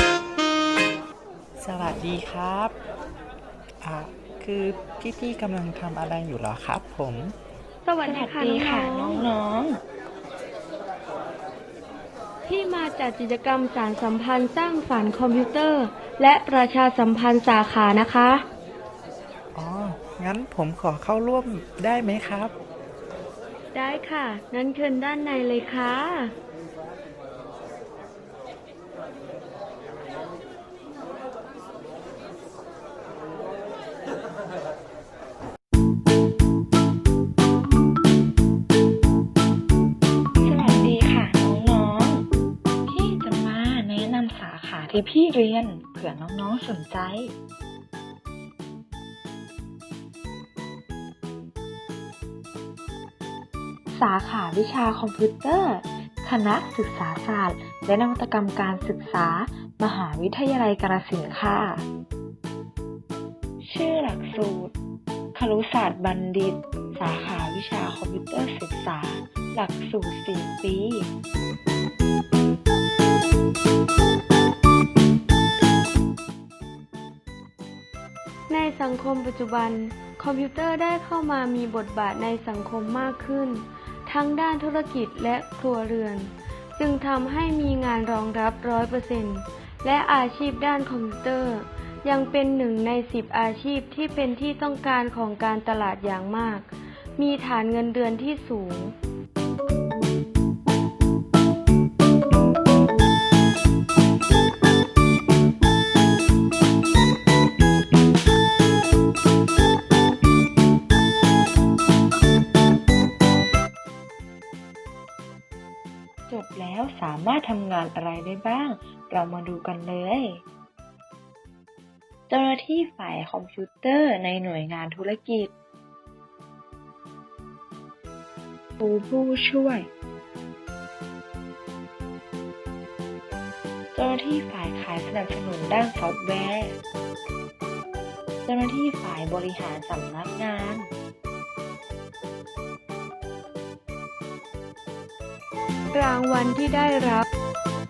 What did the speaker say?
สวัสดีครับอ่าคือพี่ๆกำลังทำอะไรอยู่เหรอครับผม สวัสดีค่ะสวัสดีค่ะน้องน้องๆที่มาจากกิจกรรมสารสัมพันธ์สร้างฝันคอมพิวเตอร์ และประชาสัมพันธ์สาขานะคะ อ๋อ งั้นผมขอเข้าร่วมได้ไหมครับ ได้ค่ะนั้นเชิญด้านในเลยค่ะๆสวัสดีค่ะ น้องๆ พี่จะมาแนะนำสาขาที่พี่เรียนเผื่อน้องๆสนใจ สาขาวิชาคอมพิวเตอร์ คณะศึกษาศาสตร์ และนวัตกรรมการศึกษา มหาวิทยาลัยกาฬสินธุ์ค่ะ ชื่อหลักสูตร ครุศาสตร์บัณฑิต สาขาวิชาคอมพิวเตอร์ศึกษา หลักสูตร 4 ปีในสังคมปัจจุบัน คอมพิวเตอร์ได้เข้ามามีบทบาทในสังคมมากขึ้น ทั้งด้านธุรกิจและครัวเรือน จึงทำให้มีงานรองรับร้อยเปอร์เซ็นต์และอาชีพด้านคอมพิวเตอร์ ยังเป็นหนึ่งในสิบอาชีพที่เป็นที่ต้องการของการตลาดอย่างมาก มีฐานเงินเดือนที่สูง จบแล้วสามารถทำงานอะไรได้บ้าง เรามาดูกันเลย เจ้าหน้าที่ฝ่ายคอมพิวเตอร์ในหน่วยงานธุรกิจครูผู้ช่วย เจ้าหน้าที่ฝ่ายขายสนับสนุนด้านซอฟต์แวร์ เจ้าหน้าที่ฝ่ายบริหารสำนักงาน รางวัลที่ได้รับ